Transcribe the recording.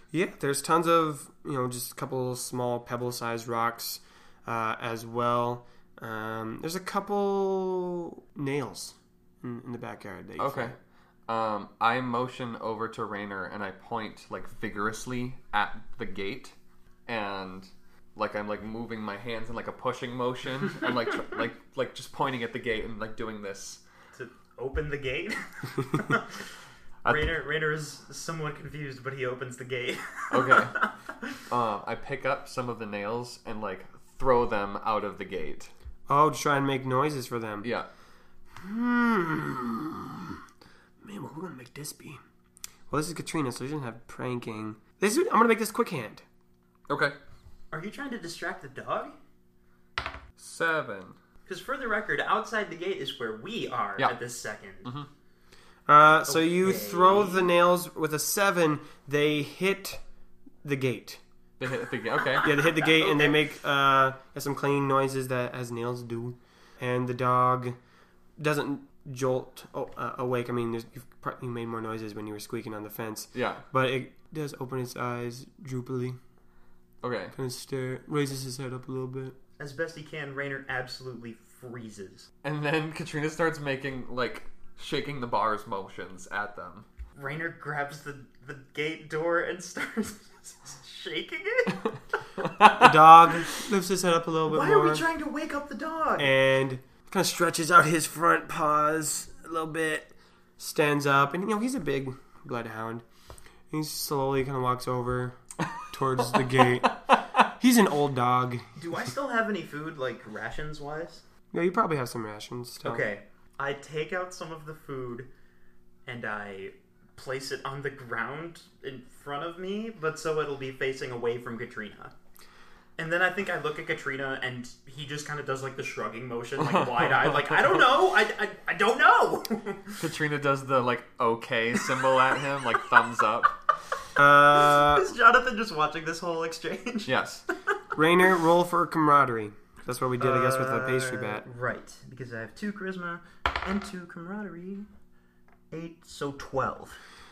Yeah, there's tons of you know just a couple small pebble-sized rocks uh, as well. Um, there's a couple nails in, in the backyard. That you Okay. found. Um, I motion over to Rainer and I point like vigorously at the gate, and like I'm like moving my hands in like a pushing motion and like tr- like like just pointing at the gate and like doing this. To open the gate. I- Rainer, Rainer is somewhat confused, but he opens the gate. Okay. uh, I pick up some of the nails and like throw them out of the gate. Oh, to try and make noises for them. Yeah. Man, what we're gonna make this be? Well, this is Katrina, so she doesn't have pranking. This is, I'm gonna make this quick hand. Okay. Are you trying to distract the dog? Seven. Because for the record, outside the gate is where we are Yeah. at this 2nd Mm-hmm. Uh, so you Okay. throw the nails with a seven. They hit the gate. They hit the gate. Okay. Yeah, they hit the gate and they make uh, some clanging noises that as nails do. And the dog doesn't jolt oh, uh, awake. I mean, there's, you've pro- you made more noises when you were squeaking on the fence, Yeah. but it does open its eyes droopily, Okay. kind of stare, raises his head up a little bit. As best he can, Rainer absolutely freezes. And then Katrina starts making like shaking the bars motions at them. Rainer grabs the, the gate door and starts shaking it. The dog lifts his head up a little bit Why more. are we trying to wake up the dog? and kind of stretches out his front paws a little bit, stands up, and you know he's a big bloodhound. He slowly kind of walks over towards the gate. He's an old dog. You Do I still have any food, like rations wise? know, you probably have some rations. Still. Okay. I take out some of the food and I place it on the ground in front of me, but so it'll be facing away from Katrina. And then I think I look at Katrina and he just kind of does like the shrugging motion, like wide eyed, like, I don't know. I, I, I don't know. Katrina does the like okay symbol at him, like thumbs up. Uh, Is Jonathan just watching this whole exchange? Yes. Rainer, roll for camaraderie. That's what we did, I guess, with the pastry bat. Right, because I have two charisma and two camaraderie. Eight, so twelve.